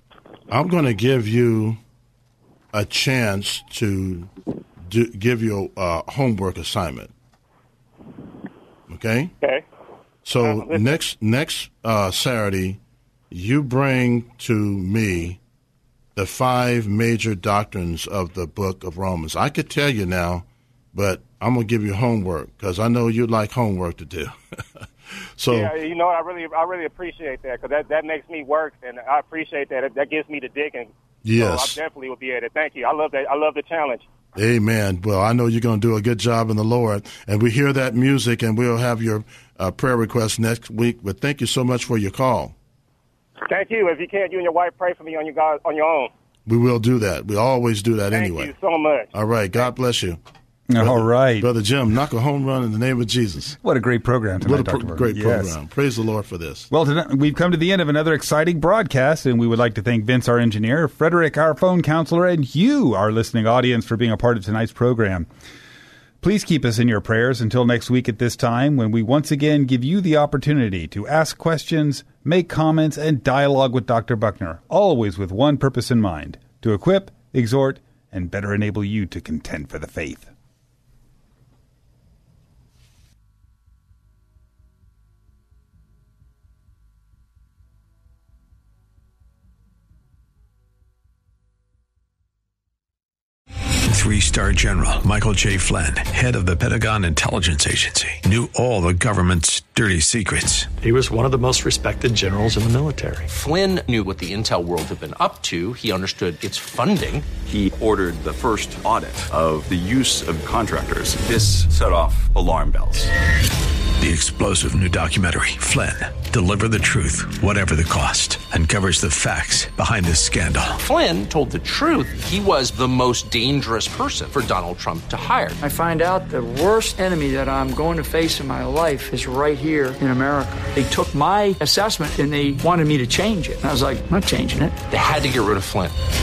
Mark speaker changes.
Speaker 1: I'm going to give you a chance to do, give you a homework assignment. Okay.
Speaker 2: Okay.
Speaker 1: So next next uh, Saturday, you bring to me the five major doctrines of the Book of Romans. I could tell you now, but I'm gonna give you homework because I know you'd like homework to do. so
Speaker 2: yeah, you know, I really, I really appreciate that because that that makes me work, and I appreciate that. That gives me the digging.
Speaker 1: Yes.
Speaker 2: so I definitely will be at it. Thank you. I love that. I love the challenge.
Speaker 1: Amen. Well, I know you're going to do a good job in the Lord, and we hear that music, and we'll have your uh, prayer request next week. But thank you so much for your call.
Speaker 2: Thank you. If you can't, you and your wife pray for me on your God, on your own.
Speaker 1: We will do that. We always do that
Speaker 2: Thank
Speaker 1: anyway.
Speaker 2: Thank you so much.
Speaker 1: All right. God bless you.
Speaker 3: All right.
Speaker 1: Brother Jim, knock a home run in the name of Jesus.
Speaker 3: What a great program tonight,
Speaker 1: What a pro- great
Speaker 3: Yes.
Speaker 1: program. Praise the Lord for this.
Speaker 3: Well, tonight, we've come to the end of another exciting broadcast, and we would like to thank Vince, our engineer, Frederick, our phone counselor, and you, our listening audience, for being a part of tonight's program. Please keep us in your prayers until next week at this time when we once again give you the opportunity to ask questions, make comments, and dialogue with Dr. Buckner, always with one purpose in mind to equip, exhort, and better enable you to contend for the faith.
Speaker 4: Three star general Michael J. Flynn, head of the Pentagon Intelligence Agency, knew all the government's dirty secrets.
Speaker 5: He was one of the most respected generals in the military.
Speaker 6: Flynn knew what the intel world had been up to. He understood its funding.
Speaker 7: He ordered the first audit of the use of contractors. This set off alarm bells.
Speaker 4: The explosive new documentary, Flynn, Deliver the Truth, Whatever the Cost, uncovers the facts behind this scandal.
Speaker 6: Flynn told the truth. He was the most dangerous person for Donald Trump to hire.
Speaker 8: I find out the worst enemy that I'm going to face in my life is right here in America. They took my assessment and they wanted me to change it. And I was like, I'm not changing it.
Speaker 6: They had to get rid of Flynn.